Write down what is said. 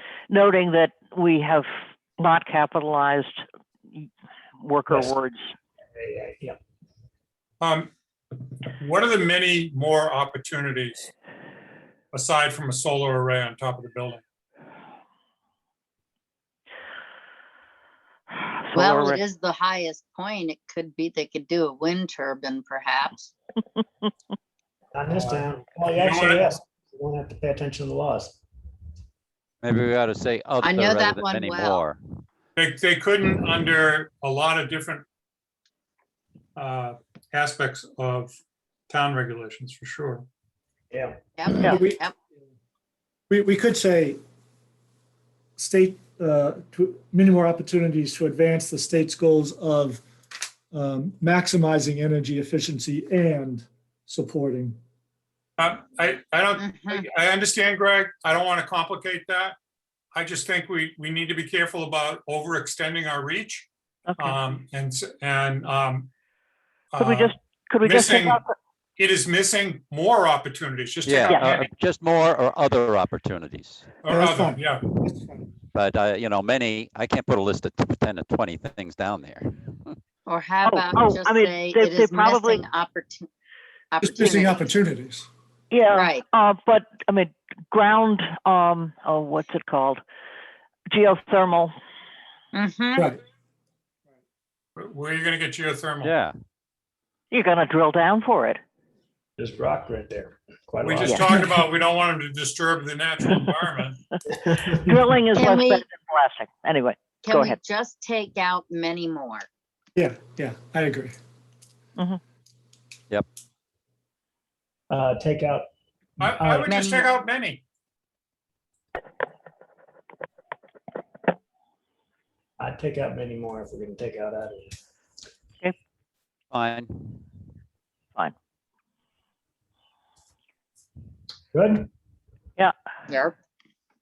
noting that we have not capitalized worker Yes. words. Yeah, Yeah, Um, what are the many more opportunities aside from a solar array on top of the building? Solar Well, array- it is the highest point. It could be, they could do a wind turbine perhaps. not in this town. Well, You know actually, what? yes, you don't have to pay attention to the laws. Maybe we ought to say of I the know rather that than one any well. more. They, they couldn't under a lot of different uh, aspects of town regulations, for sure. Yeah. Yep, Yeah. We, yep. we, we could say state, uh, to many more opportunities to advance the state's goals of um, maximizing energy efficiency and supporting. Uh, I, I don't, Mhm. I understand, Greg. I don't want to complicate that. I just think we, we need to be careful about overextending our reach. Okay. um, And, s- and. um, Could we uh, just, could we just take missing- out, the- It is missing more opportunities, just. take Yeah, out uh, many just more or other opportunities. Or That's other, fine. yeah. But, uh, you know, many, I can't put a list of 10 to 20 things down there. Or how Oh, oh, about just I mean, say they- it they is probably- missing opportu- Just missing opportunity. opportunities. yeah, Right, uh, but, I mean, ground, um, oh, what's it called? Geothermal, hmm Right. Where are you gonna get geothermal? Yeah, you're gonna drill down for it. There's rock right there. Quite a We lot. just talked about, we don't want them to disturb the natural environment. Drilling is less bad Can we- than blasting, anyway. Go Can we ahead. just take out many more? Yeah, yeah, I agree. Uh, take out, I, I would just Many. take out many. I'd take out many more if we're gonna take out that. fine. Good, Yep.